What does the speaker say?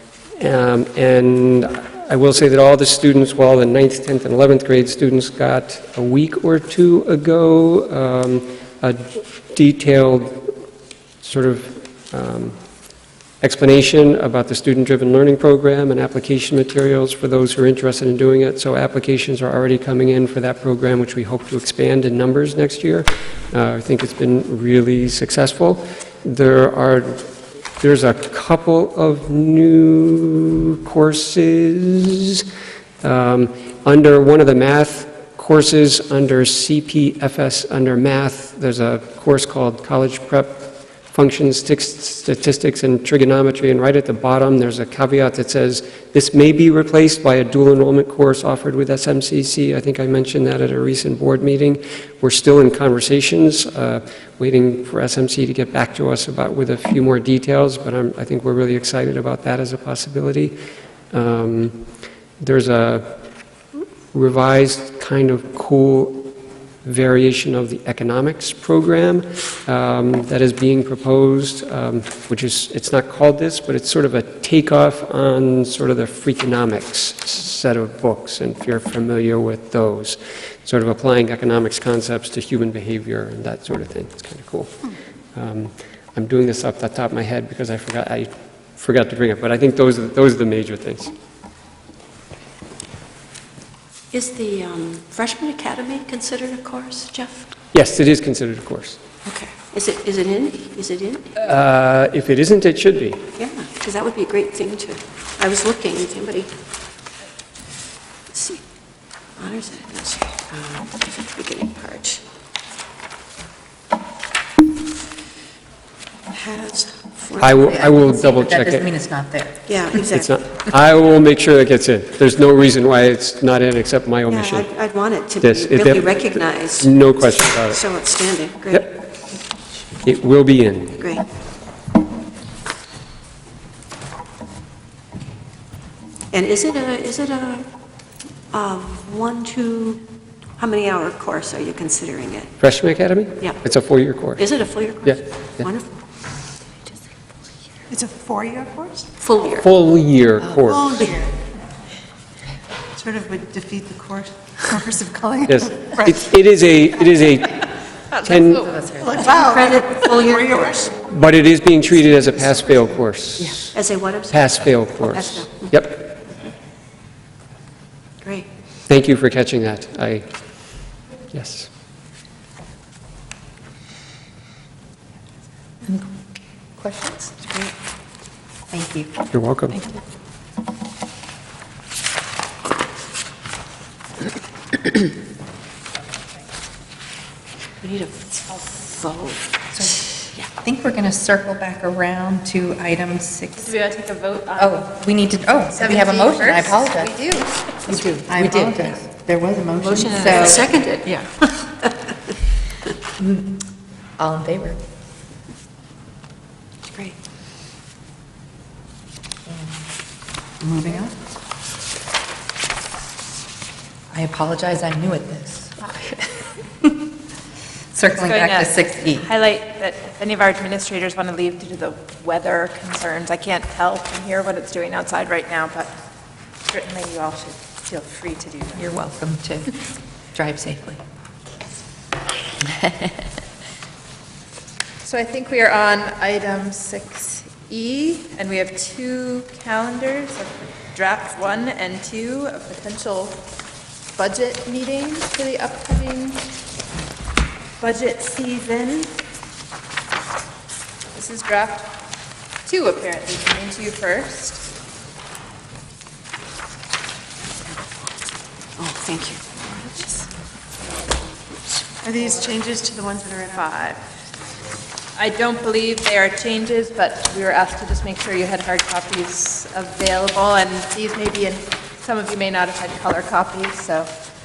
um, And I will say that all the students, well, the ninth, 10th, and 11th grade students got a week or two ago um, a detailed sort of um, explanation about the student-driven learning program and application materials for those who are interested in doing it. So applications are already coming in for that program, which we hope to expand in numbers next year. Uh, I think it's been really successful. There are, there's a couple of new courses um, under one of the math courses, under CPFS, under math, there's a course called College Prep functions, sti- statistics, and trigonometry, and right at the bottom, there's a caveat that says, "This may be replaced by a dual enrollment course offered with SMCC." I think I mentioned that at a recent board meeting. We're still in conversations, uh, waiting for SMC to get back to us about, with a few more details, but I'm- I think we're really excited about that as a possibility. Um, There's a revised kind of cool variation of the economics program um, that is being proposed, um, which is, it's not called this, but it's sort of a takeoff on sort of the Freakonomics set of books, and if you're familiar with those, sort of applying economics concepts to human behavior and that sort of thing. It's kind of cool. Um, I'm doing this off the top of my head because I forgot, I forgot to bring it, but I think those are, those are the major things. Is the um, freshman academy considered a course, Jeff? Yes, it is considered a course. Okay. Is it, is it in? Is it in? Uh, If it isn't, it should be. Yeah, because that would be a great thing to, I was looking, if anybody, let's see, honors and Um, administration, beginning part. Has. for- I will, I will double But that check doesn't it. mean it's not there. Yeah, It's exactly. not, I will make sure it gets in. There's no reason why it's not in except my Yeah, omission. I'd- I'd want it to This- be it really def- recognized, No question about it. so outstanding, great. Yep. It will be in. Great. And is it a, is it a, a one, two, how many hour course are you considering it? Freshman Academy? Yeah. It's a four-year course. Is it a full year course? Yeah, yeah. Wonderful, It's a four-year course? full year. Full-year Oh, course. Four-year. Sort of would defeat the course, purpose of calling it. Yes. a fresh- It it is a, it is a 10, Like, wow, Credit, four full year years. but it is being treated as a pass-fail course. as a what, I'm sorry? Pass-fail course. pass-fail. Yep. Great. Thank you for catching that. I, yes. Questions? Thank you. You're welcome. We need a vote. I think we're going to circle back around to item six. Do we gotta take a vote on Oh, we need to, oh, we have a 17 motion, I first? apologize. We do. We do. I We did. apologize. There was a motion. Motion So- and seconded, yeah. All in favor? Great. Moving on. I apologize, I'm new at this. Circling Going back up. to E. 6E. Highlight that if any of our administrators want to leave due to the weather concerns. I can't tell from here what it's doing outside right now, but certainly you all should feel free to do that. You're welcome to drive safely. So I think we are on item 6E, and we have two calendars, of draft one and two of potential budget meetings for the upcoming budget season. This is draft two, apparently, coming to you first. Oh, thank you. Are these changes to the ones that are in our? Five. I don't believe there are changes, but we were asked to just make sure you had hard copies available, and these may be in, some of you may not have had color copies, so.